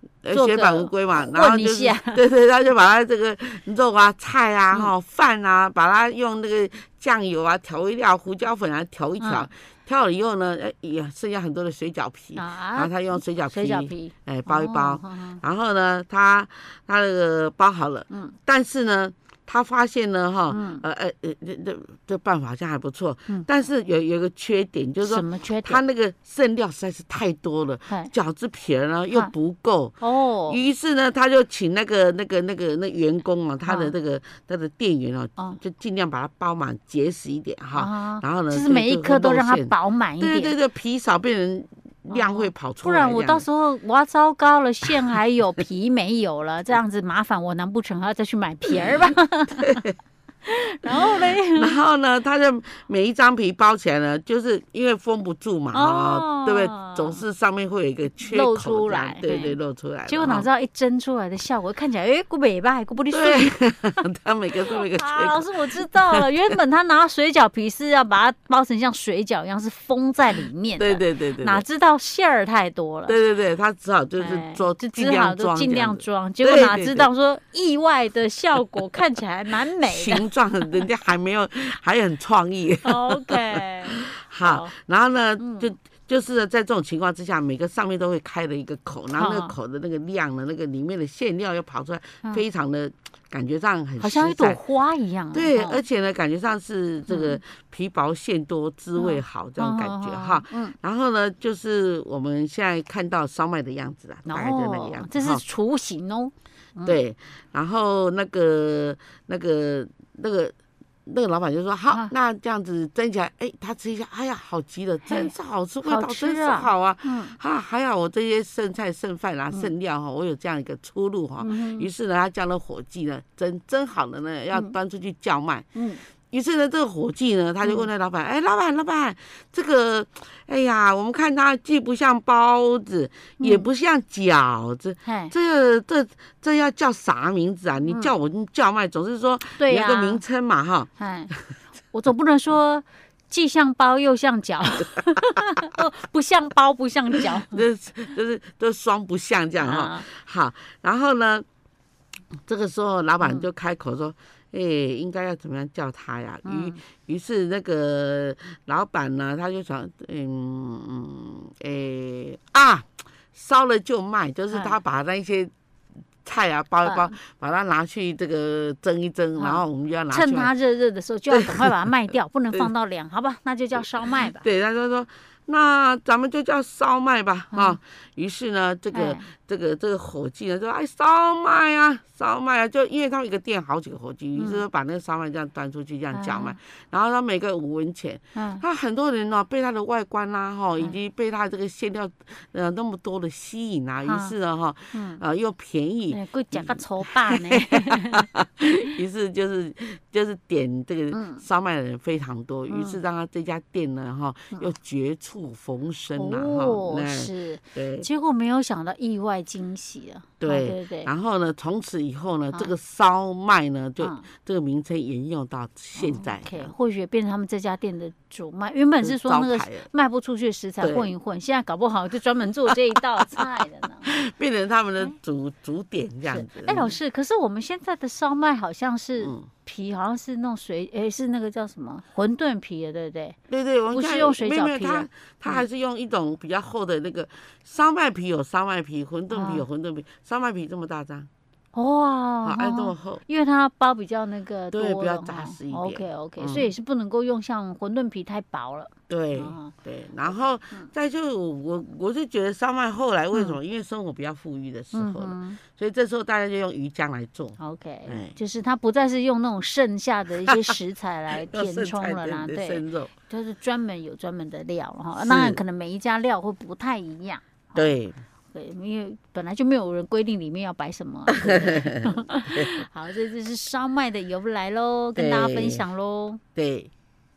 呃，做血本个无归嘛，混然后一就是下嗯对对，他就把它这个肉啊、菜啊、哈、饭啊，把它用那个酱油啊、调味料、胡椒粉啊调一调，嗯调好了以后呢，哎也剩下很多的水饺皮，它然后啊，他用水饺水饺皮皮哎包一包，哦好好然后呢，他他那个包好了，嗯但是呢。他发现呢，哈、嗯呃呃呃，这这这办法好像还不错，嗯但是有有一个缺点，就是什说么缺他点？那个剩料实在是太多了，哎饺子皮儿呢又啊不够，哦，于是呢，他就请那个那个那个那员工啊，他的啊那个他的店员啊，哦就尽量把它包满结实一点哈。啊，然后呢，就是就每一就颗都露让它馅饱满一对对点，对，皮少变成量会跑出不来这样。然我到时候哇糟糕了，馅还有皮没有了，这样子麻烦我，难不成还要再去买皮儿 吧？ 然后嘞，然后呢，他就每一张皮包起来呢，就是因为封不住嘛，哦对不对？总是上面会有一个缺口露出这样来对对，嘿露出来了哈。结果哪知道一蒸出来的效果看起来，哎，古北吧，古不利顺。 对，他每个都有一个缺啊，老口。师，我知道了。原本他拿水饺皮是要把它包成像水饺一样，是封在里面的。对对对对，哪对知道馅儿太多了。对对，他只好就是哎做就尽只好量就装尽这样量子装，结果对哪对知对道说意外的效果看起来蛮美的。形状，人家还没有， 还很创意。 OK， 好好，嗯然后呢，就就是在这种情况之下，每个上面都会开了一个口，然后那个好口的那个量呢，那个里面的馅料又跑出来，嗯非常的感觉上很好像一实朵在花一样啊。对，哦而且呢，感觉上是这个皮薄馅多，滋味好这种感觉哈。。嗯，然后呢，就是我们现在看到烧麦的样子啊，大概就那个样哦子。，这是哈雏形哦。对，然后那个那个那个那个老板就说：“好，啊那这样子蒸起来，哎，他吃一下，哎呀，好极了，真嘿是好吃，味好道吃真是啊好啊！嗯啊，还好我这些剩菜剩饭啊、剩料哈、我有这样一个出路哈、嗯于是呢，他叫那伙计呢蒸蒸好了呢，要嗯端出去叫卖。嗯，于是呢，这个伙计呢，他就问那老板：“哎、老板，老板，这个，哎呀，我们看它既不像包子，也嗯不像饺子，嘿，这这这要叫啥名字啊？你嗯叫我叫卖，总是说有对啊一呀。个名称嘛，哈。哎，我总不能说既像包又像脚，哦不像包不像脚。就是就是都双不像 这样哈。啊，好，然后呢，这个时候老嗯板就开口说：“哎、应该要怎么样叫他呀？”于嗯于是那个老板呢，他就想，嗯嗯，哎啊，烧了就卖，就是嗯他把那些菜啊，包一包嗯，把它拿去这个蒸一蒸，然后我们就要拿趁出来它热热的时候就要赶快把它卖掉，不能放到凉，好吧？那就叫烧麦吧。对，他就说那咱们就叫烧麦吧，哈、于是呢，这个、嗯哎这个这个伙计呢就说，哎，烧麦啊，烧麦啊，就因为他们一个店好几个伙计，于是就把那个烧麦这样端出去，这样叫卖，嗯啊然后他每个五文钱。嗯，他很多人呢、哦被他的外观啦、哈，以及被他这个馅料，呃，那么多的吸引啊，于啊是呢，哈，嗯呃，又便宜，哎，贵讲个丑 霸呢，于是就是就是点这个嗯烧麦的人非常多，于是让他这家店呢，哈，又绝处逢生啊，哈，嗯哦，那是，对结果没有想到意外惊喜啊，对啊对对，然后呢，从此以后呢，这啊个烧麦呢，就嗯这个名称沿用到现在，哦啊 OK，或许也变成他们这家店的主卖。原本是说那招牌个了卖不出去的食材对混一混，现在搞不好就专门做这一道 菜了呢。变成他们的主主点这样哎是子。哎，老师，可是我们现在的烧麦好像是嗯皮，好像是那种水，哎，是那个叫什么馄饨皮的，对不对？对对，我们不是看用水没有饺没有皮啊嗯它的它还是用一种比较厚的那个烧麦皮，有烧麦皮，馄饨皮有啊馄饨皮，烧麦皮这么大张，哇，啊，哎这么哦厚，因为它包比较那个多对了比较哈扎实一点 OK OK，嗯所以是不能够用像馄饨皮太薄了。对啊对，然后嗯再就我我我就觉得烧麦后来为什么？因为生活比较富裕的时嗯候了，哼所以这时候大家就用鱼浆来做。哎，OK，就是它不再是用那种剩下的一些 食材来要填剩充菜了啦，对对。生肉，就是专门有专门的料了哈，是当然可能每一家料会不太一样，对，对，因为本来就没有人规定里面要摆什么啊、对不对 好，这就是烧麦的由来喽，跟大家对分享喽。对，